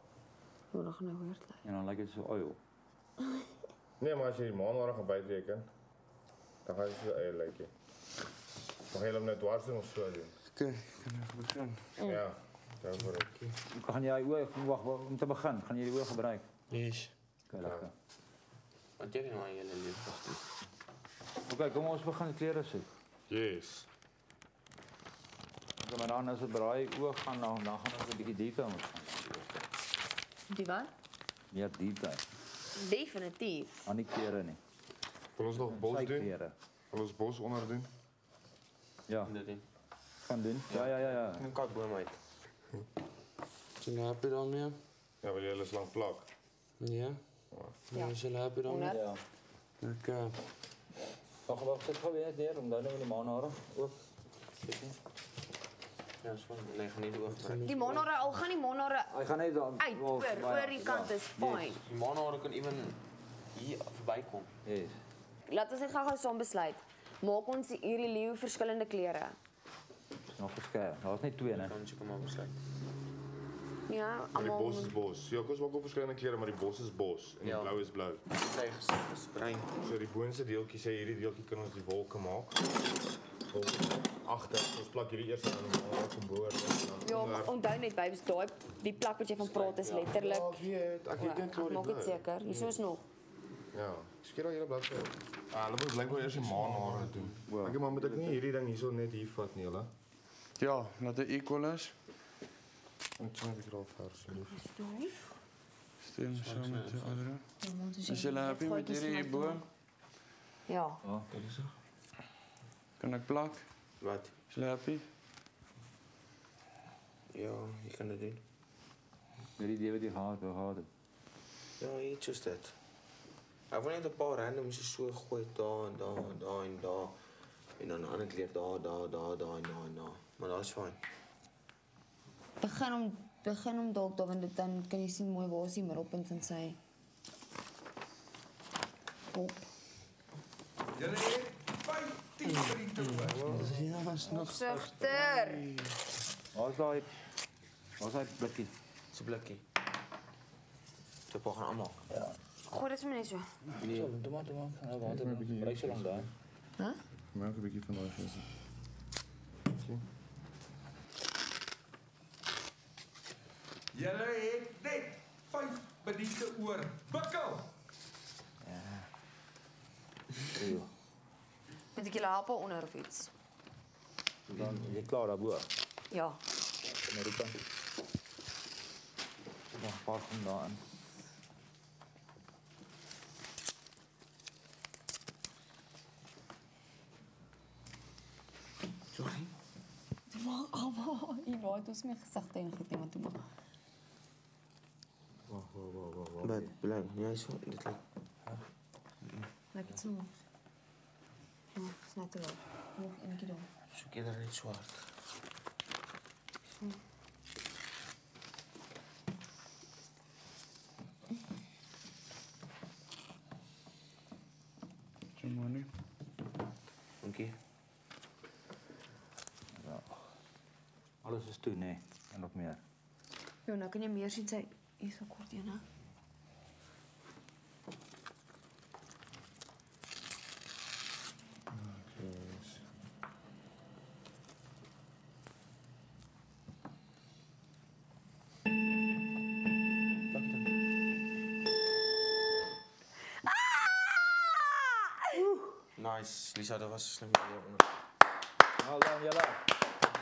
Hoe nog nou weer lyk. En dan lyk dit so oil. Nee, maar as jy die maanhare gaan bytreken, dan gaan jy so eie lykie. Mag jy hom net dwars doen of so doen? Okay, kan ek begin? Ja. Go for it. Gaan jy oë wag om te begin, gaan jy die oë gebruik? Yes. Okay, lekker. Wat jy nou aan julle lewe vas doen. Okay, kom ons begin klere soek. Yes. Maar dan as dit braai oë gaan nou, dan gaan ons 'n bietjie detail moet gaan. Die wat? Meer detail. Definitief. Aan die klere nie. Wil ons nog bos doen? Wil ons bos onder doen? Ja, En dit ding. gaan doen. Ja, ja, ja, ja. En kyk boom uit. Sien happy daarmee? Ja, wil jy hulle slang plak? Ja. Ja. Is jy happy daarmee? Ja. Okay. Wag, wag, sit gou weer neer om dan nou die maanhare oop. Bietjie. Ja, so lê gaan nie die oog gebruik. Die monore al gaan die monore Hy gaan net daar uit oor oor die kant ja. is fyn. Die maanhare kan ewen hier verbykom. Yes. Laat ons net gou-gou saam besluit. Maak ons hierdie leeu verskillende kleure. Nog geskei. Daar's net twee, né? Dan seker maar besluit. Ja, Maar die bos is bos. Ja, kos maak op verskillende kleure, maar die bos is bos en die Ja. blou is blou. Sy bruin. So die boonste deeltjie sê hierdie deeltjie kan ons die wolke maak. Agter. Ons plak hierdie eers aan die maanhare van bo. Ja, maar onthou net babes, daai die plak wat jy van praat is Ja, letterlik. ek weet. Ek weet net Ja, hoe Maak dit seker. Hier is nog. Ja, skiet al hele bladsy. Ah, hulle moet blykbaar eers die maanhare doen. Ek maar moet ek nie hierdie ding hierso net hier vat nie, hulle. Ja, dat dit equal is. Ek sien dit raak vers. Steun saam met die ander. Is jy happy met hierdie boom? Ja. Ja, dit is so. Kan ek plak? Wat? Jy happy? Ja, jy kan dit doen. Met die DVD gehad, wou gehad. het. Ja, iets soos dit. Ek wil net 'n paar randoms so gooi daar en daar en daar en daar. En dan 'n ander kleur daar, daar, daar, daar en daar en daar. Maar daar's fyn. Begin om begin om dalk daar want dit dan kan jy sien mooi waar is die middelpunt van sy kop. Julle het 15 minute oor. Ja, was nog Sigter. Waar's daai Waar's daai blikkie? So blikkie. So pa gaan almal. Ja. Gooi dit sommer net so. Nee, toe maar toe maar. Bly so lank daar. Hæ? Maak 'n bietjie van daai vis. Julle het net 5 minute oor. Bikkel. Ja. Moet help onder of iets? Dan jy klaar daarbo. Ja. Kom maar roep. Nog 'n paar kom daarin. Sorry. Toe maar. Jy raai dit ons my gesigte en goed iemand toe maar. Wag, wag, wag, wag, wag. Wat bly? Ja, so dit Lyk dit so moes. Ja, snap dit wel. Nog een keer dan. soek eerder net swart. Jy maar nie. Dankie. Ja. Alles is toe, nee. En nog meer. Ja, nou kan jy meer hier so kort een, Nice. Lisa, dat was een slim idee. onder. Well done, julle.